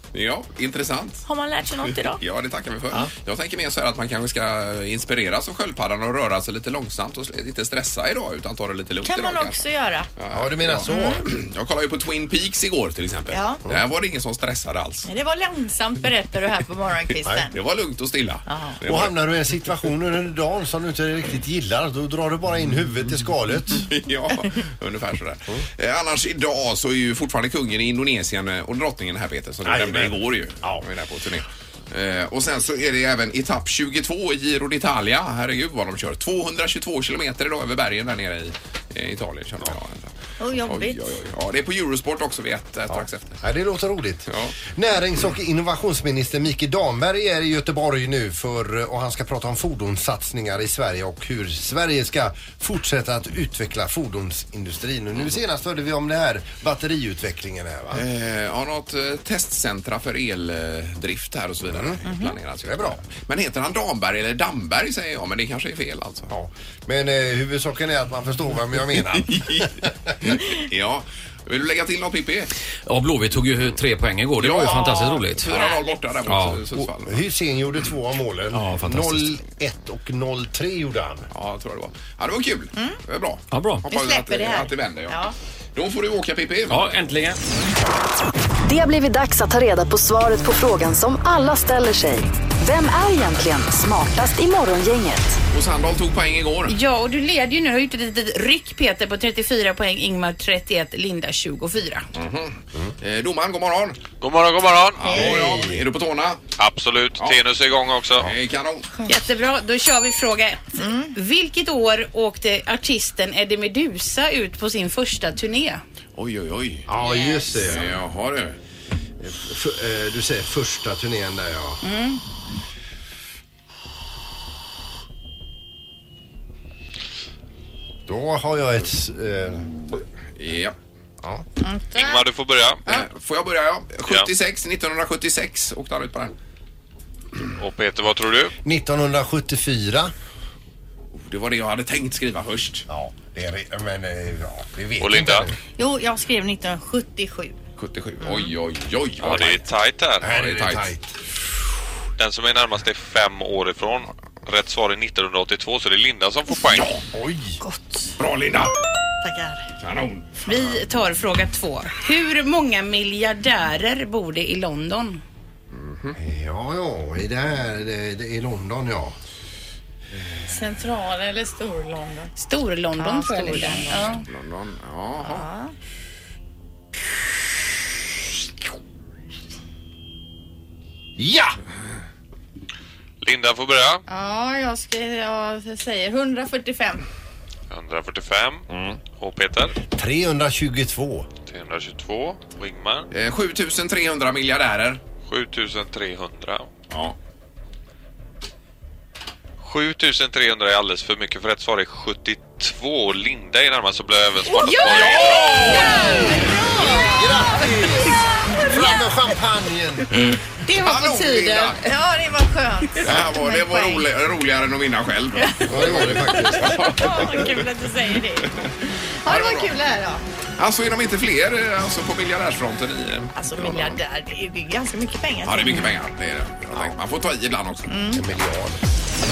Ja, intressant. Har man lärt sig något idag? Ja, det tackar vi för. Jag tänker mer så här att man kanske ska inspireras av sköldpaddan och röra sig lite långsamt och sl- inte stressa idag utan ta det lite lugnt Kan idag man också göra. Ja, du menar så. Mm. kanske. Jag kollade ju på Twin Peaks igår till exempel. Ja. Där var det ingen som stressade alls. Det var långsamt berättar du här på morgonkvisten. Det var lugnt och stilla. Det Och var- hamnar du i en situation under dagen som du inte riktigt gillar, då drar du bara in huvudet i skalet. Ja, ungefär sådär. Mm. Eh, Annars idag så är ju fortfarande kungen i Indonesien eh, och drottningen här Peter som du nämnde igår ju. Ja. Vi är där på turné. Eh, och sen så är det även etapp 22 i Giro d'Italia. Herregud vad de kör. 222 kilometer idag över bergen där nere i eh, Italien. Kör ja. Och jobbigt. Oj, oj, oj. Ja, det är på Eurosport också vid ett eh, strax efter. Ja, det låter roligt. Ja. Närings och innovationsminister Mikael Damberg är i Göteborg nu för, och han ska prata om fordonssatsningar i Sverige och hur Sverige ska fortsätta att utveckla fordonsindustrin. Och nu senast hörde vi om det här batteriutvecklingen här va? Eh, har något eh, testcentra för eldrift här och så vidare planeras ju. Mm. Det är bra. Men heter han Damberg eller Damberg säger jag, men det kanske är fel alltså. Ja. Men eh, huvudsaken är att man förstår vad jag menar. ja. Vill du lägga till något Pippi? ja, Blåvitt tog ju tre poäng igår. Det var ju Ja. fantastiskt roligt. 4-0 borta där mot Ja. Sundsvall. Och Hysén gjorde två av målen. Ja, fantastiskt. 0-1 och 0-3 gjorde han. Ja, jag tror det var. Ja, det var kul. Det var bra. Ja, bra. Hoppas Mm. Vi släpper att det, det här. Att det vänder, ja. Ja. Då får du åka Pippi. Ja, äntligen. Det har blivit dags att ta reda på svaret på frågan som alla ställer sig. Vem är egentligen smartast i morgongänget? Och Sandahl tog poäng igår. Ja, och du leder ju nu. Har gjort ett litet ryck Peter på 34 poäng, Ingmar 31, Linda 24. Eh, domaren, god morgon. God morgon, god morgon. Hej. Ja, är du på tårna? Absolut. Tenus är igång också. Hej, kanon. Jättebra, då kör vi fråga ett. Mm. Vilket år åkte artisten Eddie Meduza ut på sin första turné? Oj, oj, oj. Ja, just det. Jaha du. F- eh, du säger första turnén där ja. Då har jag ett... s- Eh, Ja. Ingmar, du får börja. Eh, Får jag börja? Ja. 76, 1976 åkte han ut på den. Och Peter, vad tror du? 1974. Oh, Det var det jag hade tänkt skriva först. Ja, det är re- men eh, ja, vi vet Och Linda? inte. Jo, jag skrev 1977. 77. Oj, oj, oj. Ja, det är tajt här. Här är det tajt. tajt. Den som är närmast är fem år ifrån. Rätt svar är 1982, så det är Linda som får poäng. Oj! Bra Linda. Tackar. Kanon. Vi tar fråga två. Hur många miljardärer bor det i London? Ja, ja, i det här det, det, i London ja. Central eller Storlondon? Stor-London Ja, tror jag Linda. Ja. London. Jaha. Ja! Linda får börja. Ja, jag, ska, jag säger 145. 145. Mm. Och Peter. 322. 322. Och Ingmar. Eh, 7300 miljardärer. 7300. Ja. 7300 är alldeles för mycket för rätt svar är 72. Linda är närmast och blir även Ja! smartast svaret. Grattis! Fram med champagnen! Det var Hallå, på tiden. Linda! Ja, det var skönt. Det här var, det var Poäng. rolig, roligare än att vinna själv. Ja, det var det faktiskt. Ja, vad kul att du säger det. Ja, det var kul det här då. Alltså är de inte fler eh, alltså, på miljardärsfronten i... eh, Alltså London? miljardär, det är ju ganska mycket pengar. Ja, det är mycket pengar. Det är det. Jag tänkte, Man får ta i ibland också. En miljard.